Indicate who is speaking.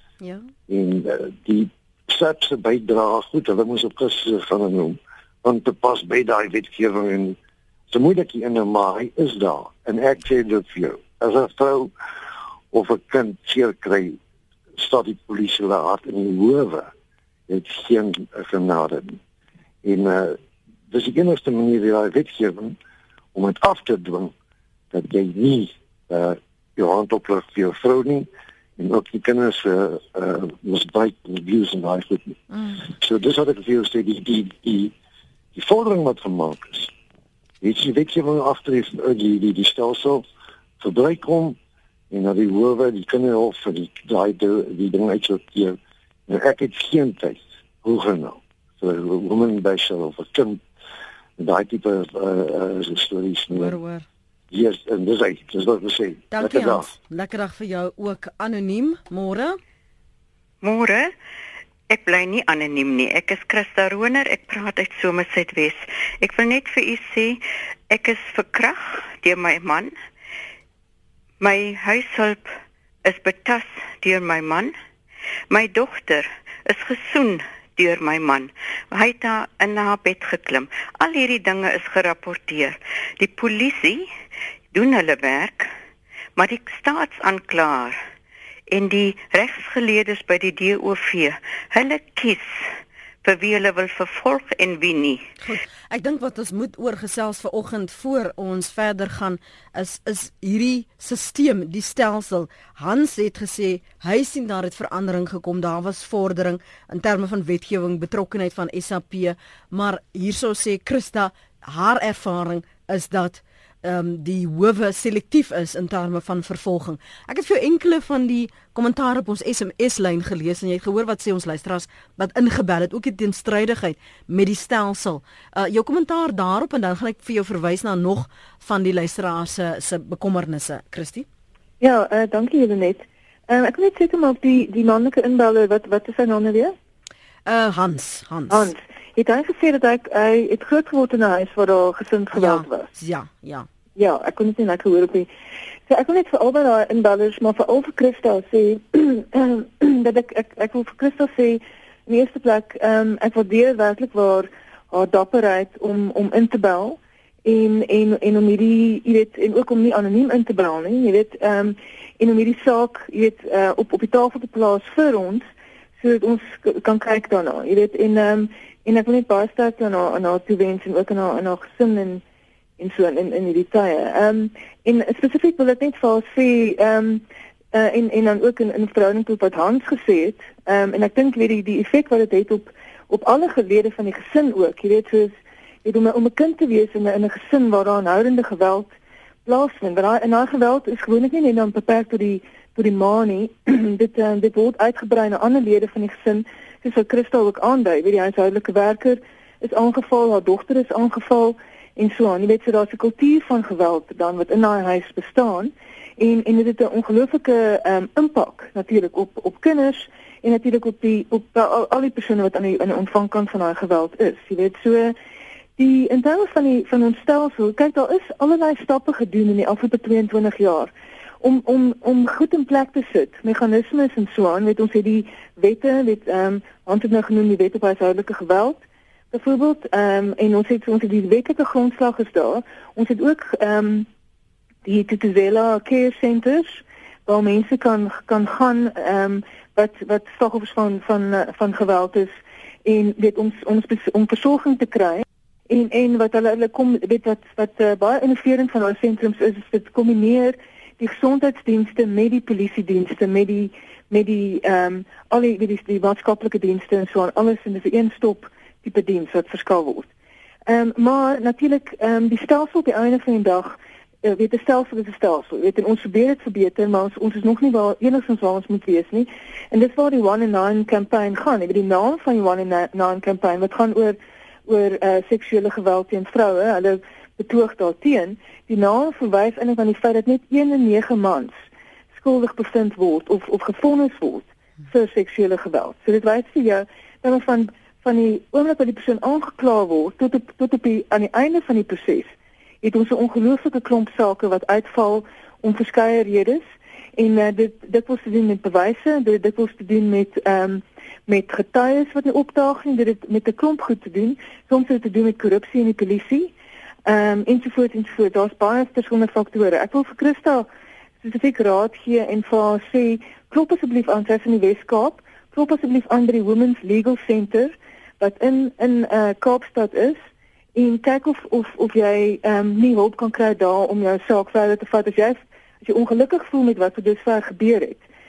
Speaker 1: Ja. En uh, die sepse bydra goed, hulle moes op gister gaan noem want dit pas by daai wetgewing en so moeilik hier in 'n maar hy is daar en ek sê dit vir jou as 'n vrou of 'n kind seer kry stad die polisie hulle hart in die howe het geen genade en uh, dis die enigste manier hy weet hier om dit af te dwing dat jy nie uh, jou hand oplig vir jou vrou nie en ook die kinders uh, uh, misbruik en abuse en daai goed nie. Mm. So dis wat ek vir jou sê die die die die vordering wat gemaak is het jy weet jy van agter die eh, die die, die stelsel verbruik kom en na die howe die kinderhof vir die daai die ding uit so hier en ek het geen tyd hoe genoeg so 'n woman by sy of 'n kind daai tipe uh, uh, stories
Speaker 2: nie hoor hoor
Speaker 1: Yes, en dis hy, dis wat ek sê.
Speaker 2: Lekker dag. Lekker dag vir jou ook anoniem. Môre.
Speaker 3: Môre. Ek bly nie anoniem nie. Ek is Christa Roner. Ek praat uit Somersuidwes. Ek wil net vir u sê ek is verkrag deur my man. My huishulp is betas deur my man. My dogter is gesoen deur my man. Hy het daar in haar bed geklim. Al hierdie dinge is gerapporteer. Die polisie doen hulle werk, maar die staatsaanklaer en die regsgeleerdes by die DOV, hulle kies vir wie hulle wil vervolg en wie nie.
Speaker 2: Goed. Ek dink wat ons moet oorgesels vir oggend voor ons verder gaan is is hierdie stelsel, die stelsel. Hans het gesê hy sien daar het verandering gekom. Daar was vordering in terme van wetgewing, betrokkenheid van SAP, maar hierso sê Christa haar ervaring is dat ehm um, die howe selektief is in terme van vervolging. Ek het vir enkele van die kommentaar op ons SMS lyn gelees en jy het gehoor wat sê ons luisteraars wat ingebel het ook die teenstrydigheid met die stelsel. Uh jou kommentaar daarop en dan gaan ek vir jou verwys na nog van die luisteraars se se bekommernisse, Christie.
Speaker 4: Ja, uh dankie julle net. Ehm um, ek weet seker maar die die manlike inbeller wat wat is sy naam nou weer?
Speaker 2: Uh Hans, Hans.
Speaker 4: Hans. Het hy gesê dat hy hy het groot geword in 'n huis waar daar gesinsgeweld
Speaker 2: ja,
Speaker 4: was?
Speaker 2: Ja, ja.
Speaker 4: Ja, ek kon dit nie lekker hoor op nie. So ek wil net vir albei daai inbellers maar vir al vir Christa sê dat ek ek ek wil vir Christa sê in die eerste plek ehm um, ek waardeer werklik waar haar dapperheid om om in te bel en en en om hierdie jy weet en ook om nie anoniem in te bel nie jy weet ehm um, en om hierdie saak jy weet uh, op op die tafel te plaas vir ons sodat ons kan kyk daarna jy weet en ehm um, en ek wil net baie sterk aan haar aan haar toewens en ook aan haar aan haar gesin en en so in in hierdie tye ehm um, en spesifiek wil ek net vir sê ehm um, uh, en en dan ook in in verhouding tot wat Hans gesê het ehm um, en ek dink weet die die effek wat dit het, het op op alle gelede van die gesin ook jy weet soos het om om 'n kind te wees in 'n in 'n gesin waar daar aanhoudende geweld plaasvind. Daai en daai geweld is gewoonlik nie net dan beperk tot die tot die ma nie. dit uh, dit word uitgebrei na ander lede van die gesin. Soos wat Christel ook aandui, weet die huishoudelike werker is aangeval, haar dogter is aangeval en so aan. Jy weet so daar's 'n kultuur van geweld dan wat in daai huis bestaan en en dit het 'n ongelooflike um, impak natuurlik op op kinders en natuurlik op die op al, al die persone wat aan die in die ontvangkant van daai geweld is. Jy weet so Die in terme van die van ons stelsel, kyk daar is allerlei stappe gedoen in die afgelope 22 jaar om om om goed in plek te sit, meganismes en so aan, weet ons het die wette, weet ehm um, ons het nou genoem die wette op huishoudelike geweld. Byvoorbeeld, ehm um, en ons het ons het die wetlike grondslag is daar. Ons het ook ehm um, die Tutusela Care Centers waar mense kan kan gaan ehm um, wat wat slagofers van van van geweld is. En weet ons ons om versorging te kry. En en wat hulle hulle kom weet wat wat uh, baie innoverend van hulle sentrums is is dit kombineer die gesondheidsdienste met die polisie dienste met die met die ehm um, al die die, die maatskaplike dienste en so aan. Alles in 'n een stop tipe diens wat verskaf word. Ehm um, maar natuurlik ehm um, die stelsel op die einde van die dag uh, weet die stelsel is 'n stelsel. Weet en ons probeer dit verbeter maar ons, ons is nog nie waar enigstens waar ons moet wees nie. En dis waar die one in nine campaign gaan. Ek weet die naam van die one in nine campaign wat gaan oor oor uh, seksuele geweld teen vroue. Hulle betoog daarteen. Die naam verwys eintlik aan die feit dat net 1 in 9 mans skuldig bevind word of of gefonnis word vir seksuele geweld. So dit wys vir jou dat van van die oomblik wat die persoon aangekla word tot op tot op die aan die einde van die proses het ons 'n ongelooflike klomp sake wat uitval om verskeie redes en uh, dit dit was te doen met bewyse, dit dit was te doen met ehm um, met getuies wat nie opdaag nie, dit het met 'n klomp goed te doen. Soms het dit te doen met korrupsie in die polisie. Ehm um, ensovoorts ensovoorts. Daar's baie verskillende faktore. Ek wil vir Christa spesifiek raad gee en vir haar sê, klop asseblief aan sy van die Wes-Kaap, klop asseblief aan by die Women's Legal Center wat in in uh, Kaapstad is en kyk of of of jy ehm um, hulp kan kry daar om jou saak verder te vat as jy as jy ongelukkig voel met wat dusver gebeur het.